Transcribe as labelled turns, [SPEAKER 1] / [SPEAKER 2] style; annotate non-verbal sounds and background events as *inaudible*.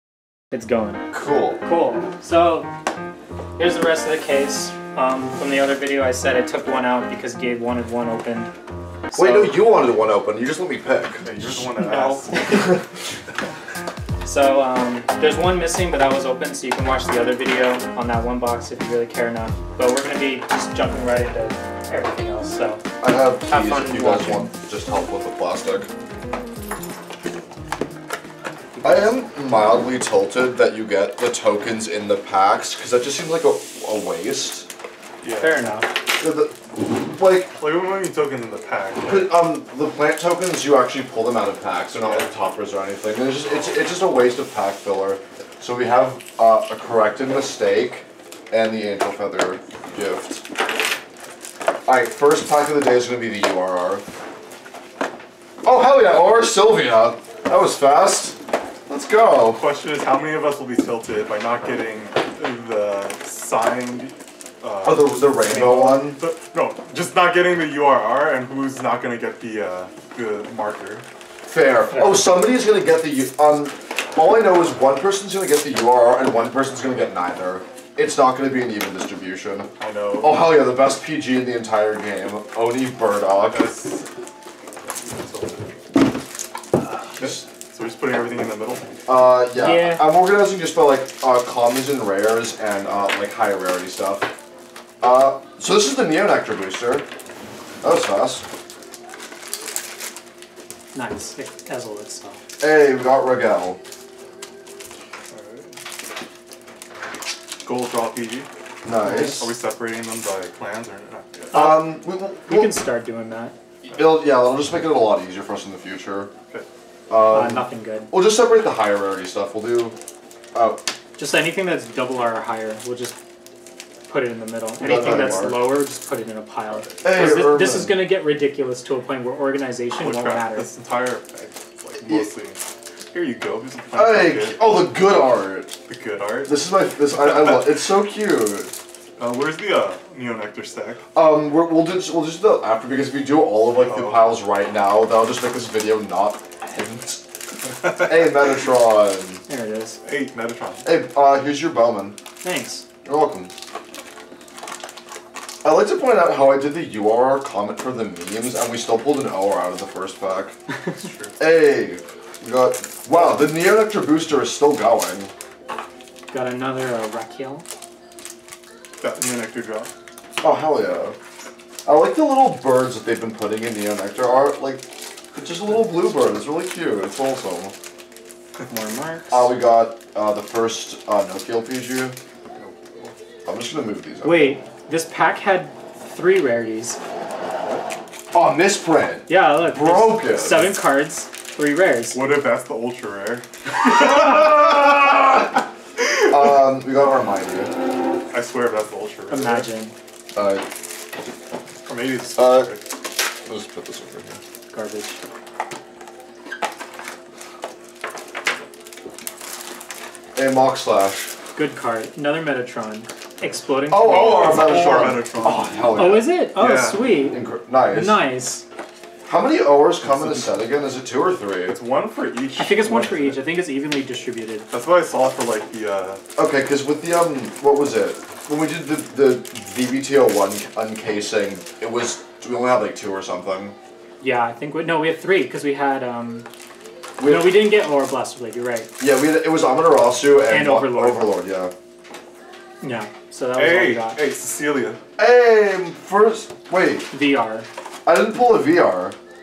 [SPEAKER 1] It's going.
[SPEAKER 2] Cool.
[SPEAKER 1] Cool. So here's the rest of the case. Um, from the other video, I said I took one out because Gabe wanted one open. So,
[SPEAKER 2] Wait, no, you wanted one open. You just let me pick.
[SPEAKER 3] You're the one that asked.
[SPEAKER 1] So um, there's one missing, but that was open, so you can watch the other video on that one box if you really care enough. But we're gonna be just jumping right into everything else. So
[SPEAKER 2] I have keys
[SPEAKER 1] Have fun
[SPEAKER 2] if you guys
[SPEAKER 1] watching.
[SPEAKER 2] want just help with the plastic. I am mildly tilted that you get the tokens in the packs because that just seems like a, a waste.
[SPEAKER 3] Yeah.
[SPEAKER 1] fair enough.
[SPEAKER 2] The- the- like,
[SPEAKER 3] Like when you token in the pack.
[SPEAKER 2] But, um, the plant tokens, you actually pull them out of packs. They're not like toppers or anything. It's just, it's, it's just a waste of pack filler. So we have uh, a corrected mistake and the angel feather gift. Alright, first pack of the day is going to be the URR. Oh, hell yeah, or Sylvia. That was fast. Let's go.
[SPEAKER 3] Question is, how many of us will be tilted by not getting the signed? Uh,
[SPEAKER 2] Oh, the, the rainbow one?
[SPEAKER 3] the- no, just not getting the URR, and who's not gonna get the uh, the marker?
[SPEAKER 2] Fair. Oh, somebody's going to get the. U- Um, all I know is one person's going to get the URR and one person's going to get neither. It's not going to be an even distribution.
[SPEAKER 3] I know.
[SPEAKER 2] Oh hell yeah, the best PG in the entire game. Oni Burdock.
[SPEAKER 3] That's-
[SPEAKER 2] Just,
[SPEAKER 3] so we're just putting everything in the middle.
[SPEAKER 2] uh, yeah.
[SPEAKER 1] Yeah.
[SPEAKER 2] I'm organizing just by like uh, commons and rares and uh, like higher rarity stuff. Uh, so this is the Neo Nectar booster. That was fast.
[SPEAKER 1] Nice. Ezel itself.
[SPEAKER 2] Hey, we got Ragel.
[SPEAKER 3] Gold draw PG.
[SPEAKER 2] Nice.
[SPEAKER 3] Are we separating them by clans or not? yet?
[SPEAKER 2] Um, we, we'll,
[SPEAKER 1] We can start doing that.
[SPEAKER 2] it'll, yeah, it'll just make it a lot easier for us in the future.
[SPEAKER 3] Okay.
[SPEAKER 1] Uh,
[SPEAKER 2] Um,
[SPEAKER 1] nothing good.
[SPEAKER 2] we'll just separate the higher rarity stuff. We'll do. Oh,
[SPEAKER 1] Just anything that's double R or higher, we'll just put it in the middle.
[SPEAKER 2] that
[SPEAKER 1] Anything that's
[SPEAKER 2] mark.
[SPEAKER 1] lower, just put it in a pile.
[SPEAKER 2] Hey,
[SPEAKER 1] this, this is gonna get ridiculous to a point where organization
[SPEAKER 3] Which
[SPEAKER 1] won't
[SPEAKER 3] crap?
[SPEAKER 1] matter.
[SPEAKER 3] This entire pack like mostly. Here you go. Here's some
[SPEAKER 2] hey, oh the good art.
[SPEAKER 3] the good art.
[SPEAKER 2] This is my this I, I love. It's so cute.
[SPEAKER 3] Uh, where's the uh, Neo Nectar stack?
[SPEAKER 2] Um, we're, we'll do we'll just do that after because if we do all of like the
[SPEAKER 3] Oh.
[SPEAKER 2] piles right now, that'll just make this video not end. *laughs* hey Metatron.
[SPEAKER 1] There it is.
[SPEAKER 3] Eight Metatron.
[SPEAKER 2] Hey, uh, here's your Bowman.
[SPEAKER 1] Thanks.
[SPEAKER 2] You're welcome. I'd like to point out how I did the URR comment for the memes, and we still pulled an OR out of the first pack. *laughs*
[SPEAKER 3] That's true.
[SPEAKER 2] Hey, we got wow. The Neo Nectar booster is still going.
[SPEAKER 1] Got another uh, Raquel.
[SPEAKER 3] That Neo Nectar draw.
[SPEAKER 2] Oh hell yeah! I like the little birds that they've been putting in Neo Nectar art. Like, it's just a little blue bird. It's really cute. It's awesome.
[SPEAKER 1] More marks.
[SPEAKER 2] Uh, we got uh, the first uh, Nokia LPG. I'm just gonna move these. Up.
[SPEAKER 1] Wait, this pack had three rarities.
[SPEAKER 2] Oh, misprint.
[SPEAKER 1] Yeah, look. there's
[SPEAKER 2] Broken.
[SPEAKER 1] Seven cards, three rares.
[SPEAKER 3] What if that's the ultra rare? *laughs*
[SPEAKER 2] Um, we got Armani.
[SPEAKER 3] I swear if that's the ultra rare.
[SPEAKER 1] Imagine.
[SPEAKER 2] Uh,
[SPEAKER 3] Or maybe it's.
[SPEAKER 2] Uh, let's put this over here.
[SPEAKER 1] Garbage.
[SPEAKER 2] A Mock Slash.
[SPEAKER 1] Good card. Another Metatron. Exploding.
[SPEAKER 2] Oh, oh, our Metatron.
[SPEAKER 3] Metatron.
[SPEAKER 2] Oh, hell yeah.
[SPEAKER 1] Oh, is it? Oh,
[SPEAKER 3] Yeah.
[SPEAKER 1] sweet.
[SPEAKER 2] Incre- nice.
[SPEAKER 1] Nice.
[SPEAKER 2] How many O's come in the set again? Is it two or three?
[SPEAKER 3] It's one for each.
[SPEAKER 1] I think it's one for each. I think it's evenly distributed.
[SPEAKER 3] That's what I saw for like the. uh...
[SPEAKER 2] Okay, because with the um, what was it? When we did the the VBTO one uncasing, it was we only had like two or something.
[SPEAKER 1] Yeah, I think we no, we had three because we had um.
[SPEAKER 2] We
[SPEAKER 1] no, we didn't get Aura Blast Blade. You're right.
[SPEAKER 2] yeah, we had, it was Amaterasu and,
[SPEAKER 1] And Overlord.
[SPEAKER 2] Overlord, yeah.
[SPEAKER 1] Yeah. So that was all we
[SPEAKER 3] Hey,
[SPEAKER 1] got.
[SPEAKER 3] hey, Cecilia.
[SPEAKER 2] Hey, first wait,
[SPEAKER 1] VR.
[SPEAKER 2] I didn't pull a VR.